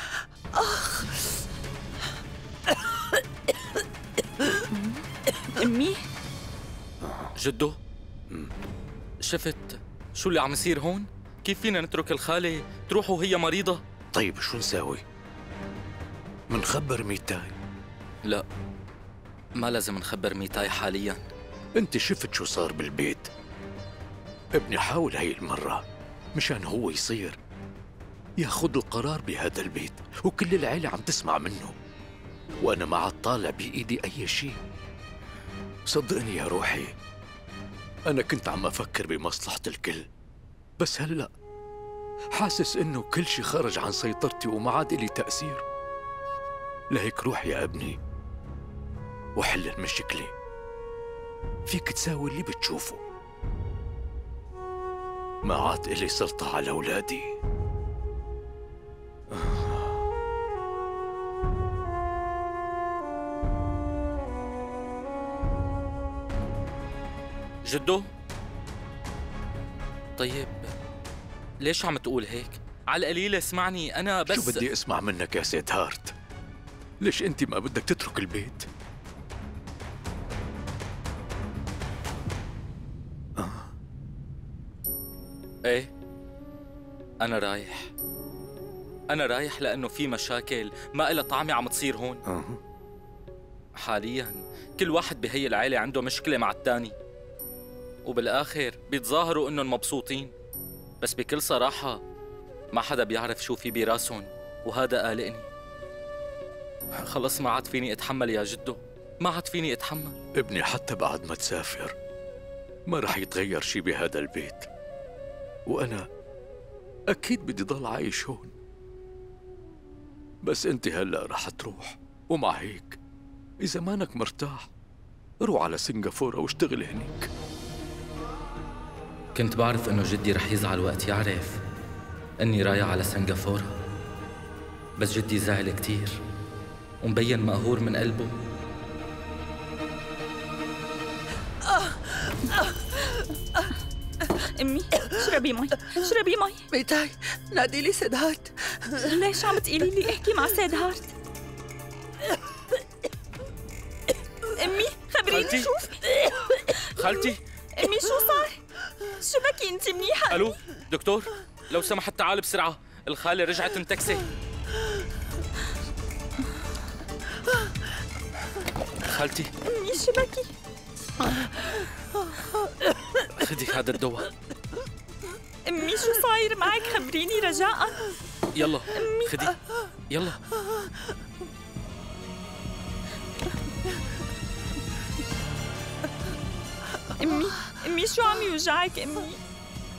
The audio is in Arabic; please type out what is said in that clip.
أخ. أمي؟ جدو. شفت شو اللي عم يصير هون؟ كيف فينا نترك الخالة تروح وهي مريضة؟ طيب شو نساوي؟ منخبر ميتاي. لا ما لازم نخبر ميتاي حاليا. أنت شفت شو صار بالبيت؟ ابني حاول هاي المرة مشان هو يصير. ياخذ القرار بهذا البيت وكل العيلة عم تسمع منه. وأنا ما عاد طالع بإيدي أي شيء. صدقني يا روحي أنا كنت عم أفكر بمصلحة الكل. بس هلأ حاسس إنه كل شيء خرج عن سيطرتي وما عاد إلي تأثير. لهيك روح يا ابني وحل المشكلة. فيك تساوي اللي بتشوفه. ما عاد إلي سلطة على أولادي. جدو؟ طيب ليش عم تقول هيك؟ على القليلة اسمعني أنا بس شو بدي أسمع منك يا سيد هارت؟ ليش أنت ما بدك تترك البيت؟ إيه أنا رايح. أنا رايح لأنه في مشاكل ما إلها طعمة عم تصير هون. أه. حاليا كل واحد بهي العيلة عنده مشكلة مع التاني. وبالآخر بيتظاهروا إنهم مبسوطين. بس بكل صراحة ما حدا بيعرف شو في براسهم وهذا قالقني خلص ما عاد فيني أتحمل يا جدو ما عاد فيني أتحمل. ابني حتى بعد ما تسافر ما رح يتغير شي بهذا البيت. وأنا أكيد بدي ضل عايش هون. بس أنت هلأ رح تروح ومع هيك إذا مانك مرتاح روح على سنغافورة واشتغل هنيك. كنت بعرف إنه جدي رح يزعل وقت يعرف إني رايح على سنغافورة. بس جدي زعل كتير ومبين مقهور من قلبه. أمي اشربي مي اشربي مي. ميتاي نادي لي سدهات ليش عم تقولي لي احكي مع سيد هارت؟ أمي خبريني؟ شوف خالتي. أمي شو صار؟ شو بكي انت منيحه ألو دكتور؟ لو سمحت تعال بسرعة. الخالة رجعت انتكسة خالتي. امي شو بكي خدي هذا الدواء. امي شو صاير معك خبريني رجاء يلا خدي يلا. شو عم يوجعك امي